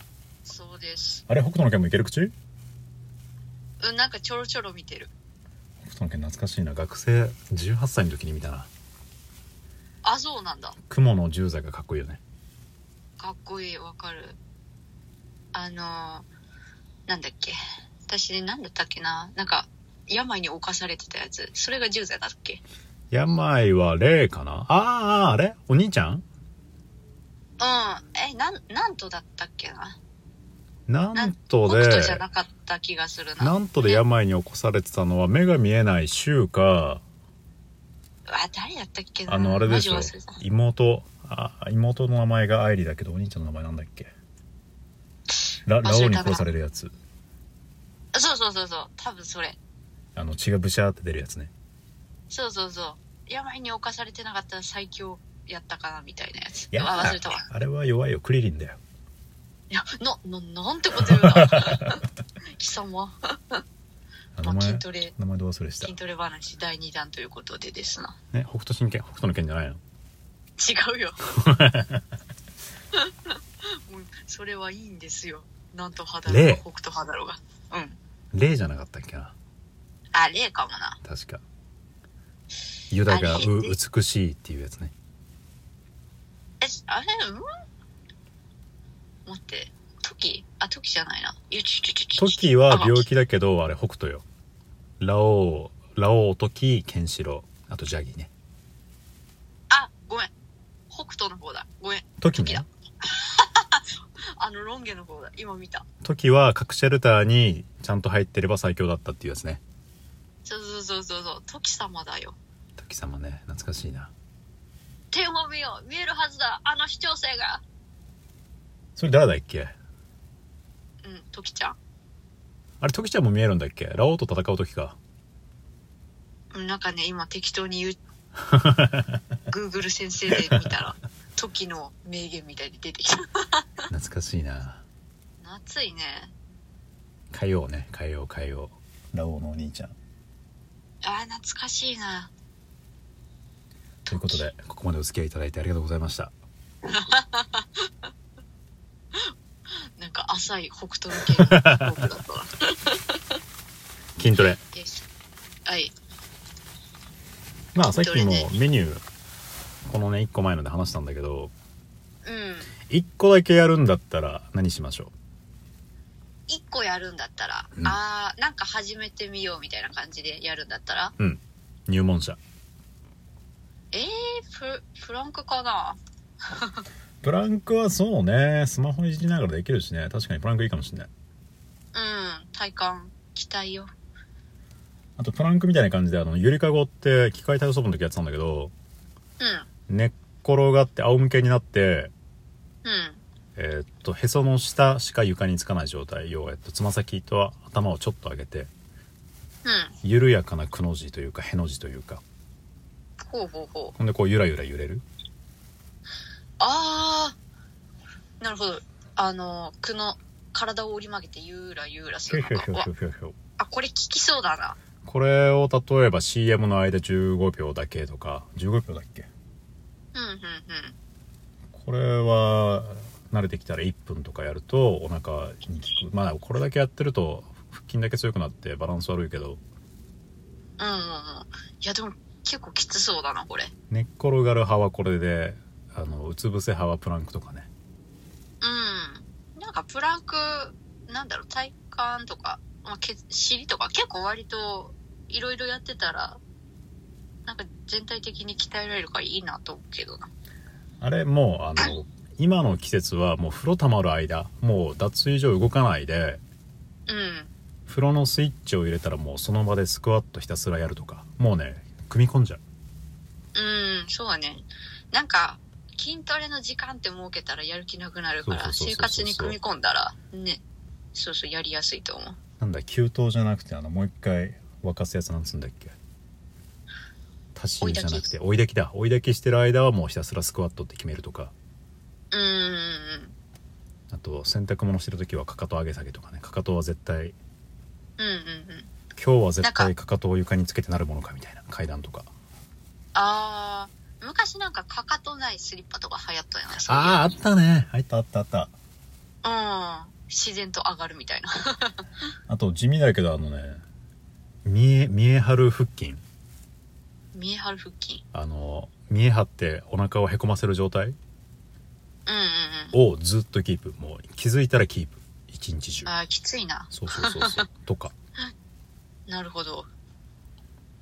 そうです。あれ、北斗の拳もいける口うん、なんかちょろちょろ見てる。北斗の拳懐かしいな。学生18歳の時に見たな。あ、そうなんだ。雲の十歳がかっこいいよね。かっこいい、わかる。あのー、なんだっけ。私、なんだったっけな。なんか、病に侵されてたやつ。それが10代だっけ。病は霊かなあーあー、あれお兄ちゃんうん。え、なん、なんとだったっけな。なん北とで、斗じゃなかった気がするな。なんとで病に起こされてたのは目が見えない柊か、あ、誰だったっけな。あの、あれでしょマジ忘れた。妹、あ、妹の名前が愛理だけど、お兄ちゃんの名前なんだっけラ、ラオウに殺されるやつ。あそうそうそうそう。多分それ。あの、血がブシャーって出るやつね。そうそうそう。病に侵されてなかったら最強やったかな、みたいなやつ。いやあ、忘れたわ。あれは弱いよ、クリリンだよ。いや、の、の、なんてこと言う な。貴様。あま名あ、前筋、トレ、名前どう忘れした筋。トレ話第2弾ということでですな。ね、北斗神拳、北斗の拳じゃないの違う よ。もうそれはいいんですよ。なんと肌だろうが霊北斗肌だろうが。うん。霊じゃなかったっけなあ、霊かもな。確か。ユダがあうれ美しいっていうやつね。え、あれ、うん待って。時あ、時じゃないな。いや、ちょちょちょちょ。トキは病気だけど、あれ北斗よ。ラオウ、ラオウ、トキ、ケンシロウ、あとジャギーね。あ、ごめん。北斗の方だ。ごめん。トキトキねだ。あの、ロンゲの方だ。今見た。トキは核シェルターにちゃんと入ってれば最強だったっていうやつね。そうそうそうそうそう。時様だよ。トキ様ね、懐かしいな。天を見よう見えるはずだあの視聴者がそれ誰だっけうん時ちゃんあれ、トキちゃんも見えるんだっけラオウと戦う時か。うんなんかね今適当 に言う Google 先生で見たら時の名言みたいに出てきた懐かしいな。夏いね変えようね、変えよう変えよう。ラオウのお兄ちゃん。あー懐かしいなということで、ここまでお付き合いいただいてありがとうございました。なんか浅い北斗の拳だったな筋トレ。ですはいまあさっ筋トきレもねメニュー、このね、1個前ので話したんだけど、うん1個だけやるんだったら何しましょ一個やるんだったら、うんあーなんか始めてみようみたいな感じでやるんだったらううん。入門者。えー、ププランクかなプランクはそうね、スマホいじりながらできるしね、確かにプランクいいかもしんない。うん体感期待よあとプランクみたいな感じで、あの、ゆりかごって機械体操部の時やってたんだけど、うん寝っ転がって仰向けになって、うん。えーっと、へその下しか床につかない状態。要は、えっと、つま先と頭をちょっと上げて、うん。緩やかなくの字というか、への字というか。ほうほうほう。ほんで、こう、ゆらゆら揺れる。ああ。なるほど。あの、くの、体を折り曲げてゆーらゆーらすひょるひょのか。わひょひょひょひょ。あ、これ効きそうだな。これを例えば CM の間15秒だけとか15秒だっけうんうんうん。これは慣れてきたら1分とかやるとお腹に効くまあこれだけやってると腹筋だけ強くなってバランス悪いけどうんうんうん。いや、でも結構きつそうだな、これ。寝っ転がる派はこれであのうつ伏せ派はプランクとかねうん。なんかプランク、なんだろう、体幹とか、まあ、け尻とか、結構割といろいろやってたら、なんか全体的に鍛えられるからいいなと思うけどな。あれもうあの今の季節はもう風呂たまる間もう脱衣所動かないでうん。風呂のスイッチを入れたらもうその場でスクワットひたすらやるとかもうね組み込んじゃううん、そうだね。なんか、筋トレの時間って設けたらやる気なくなるから、そうそうそうそうそ生活うに組み込んだら、ね、そうそう、やりやすいと思う。なんだ給湯じゃなくてあのもう一回沸かすやつなんつうんだっけ足し湯じゃなくて追い炊きだ追い炊きしてる間はもうひたすらスクワットって決めるとかうーん、あと洗濯物してる時はかかと上げ下げとかねかかとは絶うん、う対ん、うん。今日は絶な対んかかとを床につけてなるものかみたいな階段とかあー、昔なんかかかとないスリッパとか流行ったじゃないですか。あああったねあったあったあっうたん。自然と上がるみたいな。 あと地味だけどあのね見え見え張る腹筋見え張る腹筋。あの見え張ってお腹をへこませる状態うんうんうん。をずっとキープもう気づいたらキープ一日中ああ、きついな。そうそうそうそうとかなるほど。